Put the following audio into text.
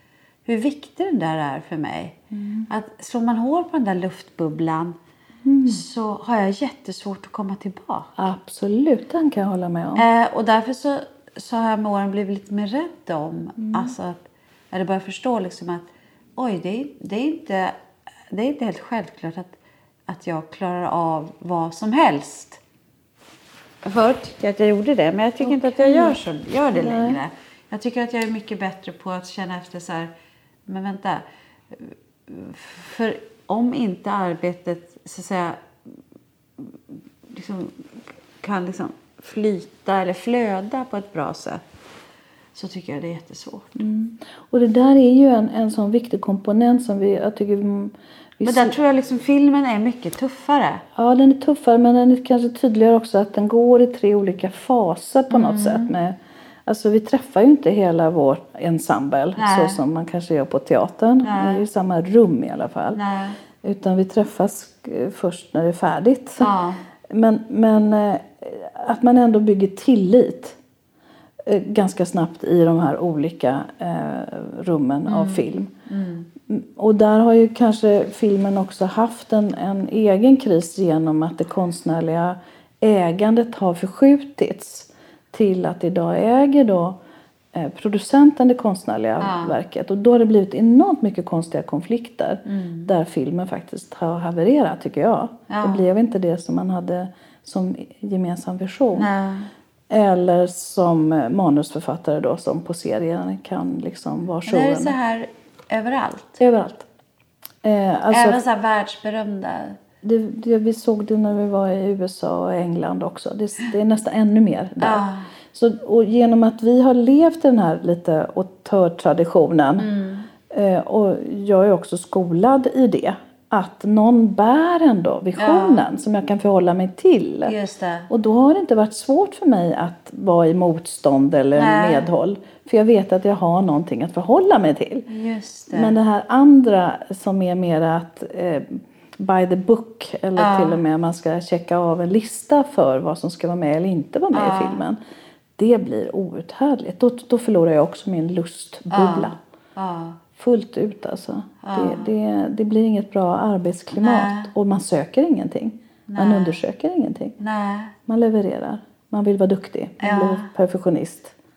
hur viktig den där är för mig. Att slår man hål på den där luftbubblan så har jag jättesvårt att komma tillbaka. Absolut, den kan jag hålla med om. Eh, och därför så, så har jag med åren blivit lite mer rädd om, alltså att jag börjar förstå liksom att oj, det är, det är, inte, det är inte helt självklart att, att jag klarar av vad som helst. Förut tyckte jag att jag gjorde det, men jag tycker inte att jag gör, så, gör det längre. Jag tycker att jag är mycket bättre på att känna efter så här, men vänta. För om inte arbetet så att säga liksom, kan liksom flyta eller flöda på ett bra sätt så tycker jag det är jättesvårt. Och det där är ju en, en sån viktig komponent som vi, jag tycker mm, vi Men där tror jag liksom filmen är mycket tuffare. Ja, den är tuffare men den är kanske tydligare också att den går i tre olika faser på Mm. något sätt. Med, alltså vi träffar ju inte hela vår ensemble Nej. så som man kanske gör på teatern. Det är ju i samma rum i alla fall. Nej. Utan vi träffas eh, först när det är färdigt. Ja. Men, men eh, att man ändå bygger tillit eh, ganska snabbt i de här olika rummen av film. Mm, Och där har ju kanske filmen också haft en, en egen kris genom att det konstnärliga ägandet har förskjutits till att idag äger då eh, producenten det konstnärliga verket. Och då har det blivit enormt mycket konstiga konflikter där filmen faktiskt har havererat tycker jag. Det blev inte det som man hade som gemensam vision. Nej. Eller som manusförfattare då som på serien kan liksom vara Men det är showen. så här överallt. Överallt. Eh, alltså, Även så här världsberömda. Det, det, vi såg det när vi var i USA och England också. Det, det är nästan ännu mer där. Ja. Så, och genom att vi har levt den här lite auteurtraditionen eh, och jag är också skolad i det. Att någon bär ändå visionen som jag kan förhålla mig till. Och då har det inte varit svårt för mig att vara i motstånd eller Nej. medhåll. För jag vet att jag har någonting att förhålla mig till. Det. Men det här andra som är mer att eh, by the book eller till och med man ska checka av en lista för vad som ska vara med eller inte vara med i filmen. Det blir outhärdligt. Då, då förlorar jag också min lustbubbla. ja. Fullt ut alltså. Det, det, det blir inget bra arbetsklimat Nej. och man söker ingenting. Man undersöker ingenting. Nej. Man levererar. Man vill vara duktig. Man Ja. blir perfektionist.